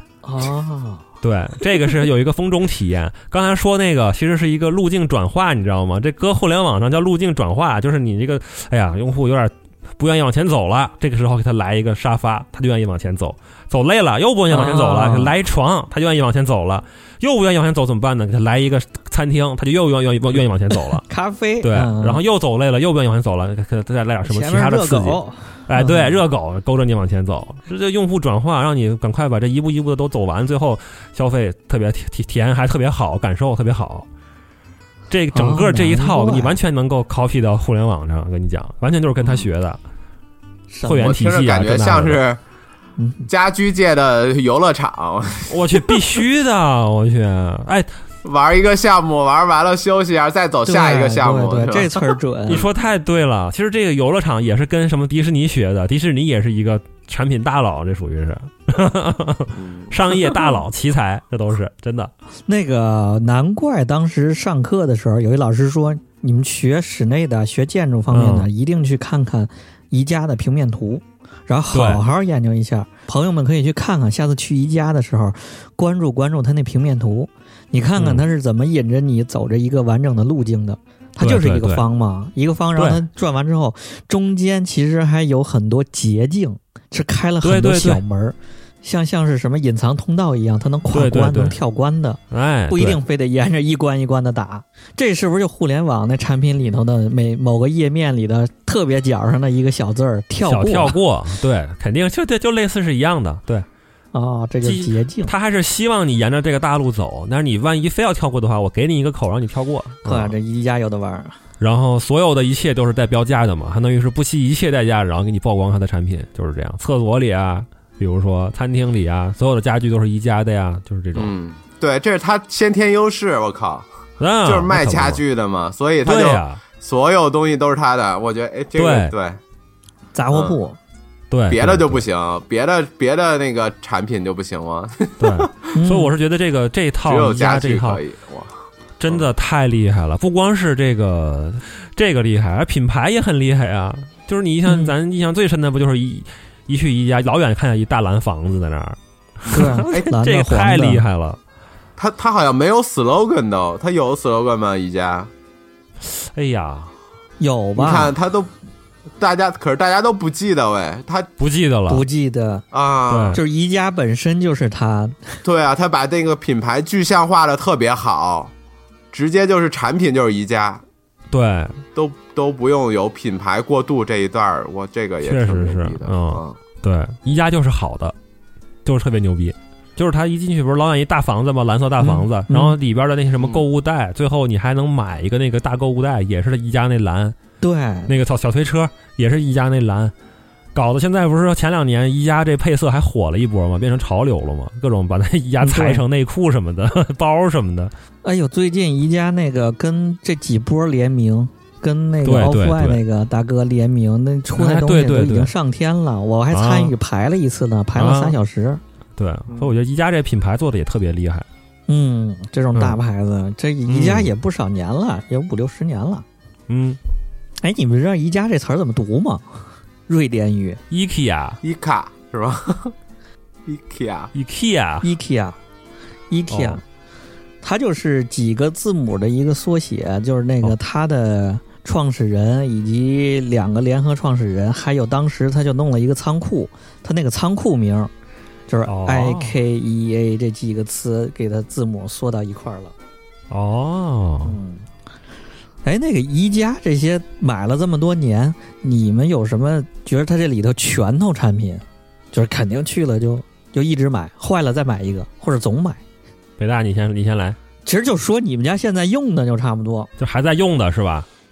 哦，对，这个是有一个风中体验。刚才说那个其实是一个路径转化，你知道吗？这搁互联网上叫路径转化，就是你这个，哎呀，用户有点不愿意往前走了，这个时候给他来一个沙发，他就愿意往前走；走累了又不愿意往前走了，啊给他来一床，他就愿意往前走了；又不愿意往前走怎么办呢？给他来一个餐厅，他就又愿愿意愿意往前走了。咖啡对，嗯然后又走累了，又不愿意往前走了，给他再来点什么前其面他的热刺激。狗哎，对，嗯热狗勾着你往前走，这这用户转化，让你赶快把这一步一步的都走完，最后消费特别体体体验还特别好，感受特别好。这整个这一哦套，难怪你完全能够 copy 到互联网上，我跟你讲，完全就是跟他学的。 什么会员我听着感觉像是嗯家居界的游乐场， 我去，必须的，我去，哎，玩一个项目，玩完了休息一下，再走下一个项目，对对对，这是吧？词儿准。 你说太对了。其实这个游乐场也是跟什么迪士尼学的，迪士尼也是一个产品大佬，这属于是 嗯商业大佬、奇才，这都是真的。那个，难怪当时上课的时候，有一老师说，你们学室内的、学建筑方面的，嗯一定去看看宜家的平面图，然后好好研究一下。朋友们可以去看看，下次去宜家的时候，关注关注他那平面图，你看看嗯他是怎么引着你走着一个完整的路径的。它对就是一对个对方嘛，一个方，然后它转完之后，中间其实还有很多捷径，是开了很对多对对小门儿，像像是什么隐藏通道一样，它能跨对对关、对能跳关的。哎，不一对定非得沿着一关一关的打，这是不是就互联网那产品里头的每某个页面里的特别角上的一个小字儿跳小过跳过，对，肯定就这就类似是一样的，对，啊、这就是捷径。他还是希望你沿着这个大路走，但是你万一非要跳过的话，我给你一个口让你跳过，呵、啊这宜家有的玩儿，然后所有的一切都是带标价的嘛，相当于是不惜一切代价，然后给你曝光它的产品，就是这样。厕所里啊，比如说餐厅里啊，所有的家具都是宜家的呀，就是这种，嗯，对，这是他先天优势，我靠，啊就是卖家，那可具的嘛，所以不他嘛就对呀，所有东西都是他的。我觉得，哎，这个对对，杂货铺，嗯对，别的就不对行，别的别的那个产品就不行吗？对，嗯所以我是觉得这个这一 只有套宜家家这一具套可以，哇，真的太厉害了，不光是这个这个厉害，品牌也很厉害啊。就是你印象，嗯咱印象最深的不就是一一去宜家，老远看见一大蓝房子在那儿，对哎蓝这的个黄太的厉害了。他他好像没有 slogan 都，他有 slogan 吗？宜家，哎呀，有你吧看？他都，大家可是大家都不记得喂，他不记得了不，记得，啊，就是宜家本身就是它，对啊，他把那个品牌具象化的特别好，直接就是产品就是宜家，对，都都不用有品牌过渡这一段儿，我这个也确挺实牛是逼的，嗯嗯对，宜家就是好的，就是特别牛逼。就是他一进去不是老远一大房子嘛，蓝色大房子，嗯然后里边的那些什么购物袋，最后你还能买一个那个大购物袋，也是宜家那蓝对，那个小小推车，也是宜家那蓝。搞得现在不是说前两年宜家这配色还火了一波嘛，变成潮流了嘛，各种把那宜家嗯裁对成内裤什么的、 包什么的，哎呦，最近宜家那个跟这几波联名，跟那个对 Off 对 White 对那个大哥联名，那出那哎东西对对都已对经上天了，我还参与排了一次呢，排了啊三小时。对，所以我觉得宜家这品牌做的也特别厉害。嗯，这种大牌子，这宜家嗯也不少年了，也有五六十年了。嗯哎，你们知道宜家这词儿怎么读吗？瑞典语，IKEA。伊卡是吧？ 伊卡啊 IKEA， IKEA，IKEA，哦它就是几个字母的一个缩写，就是那个哦它的创始人以及两个联合创始人，还有当时他就弄了一个仓库，他那个仓库名儿就是 I K E A 这几个词给它字母缩到一块儿了。哦，嗯，哎，那个宜家这些买了这么多年，你们有什么觉得它这里头拳头产品，就是肯定去了就就一直买，坏了再买一个，或者总买？北大你先你先来，其实就说你们家现在用的就差不多，就还在用的是吧？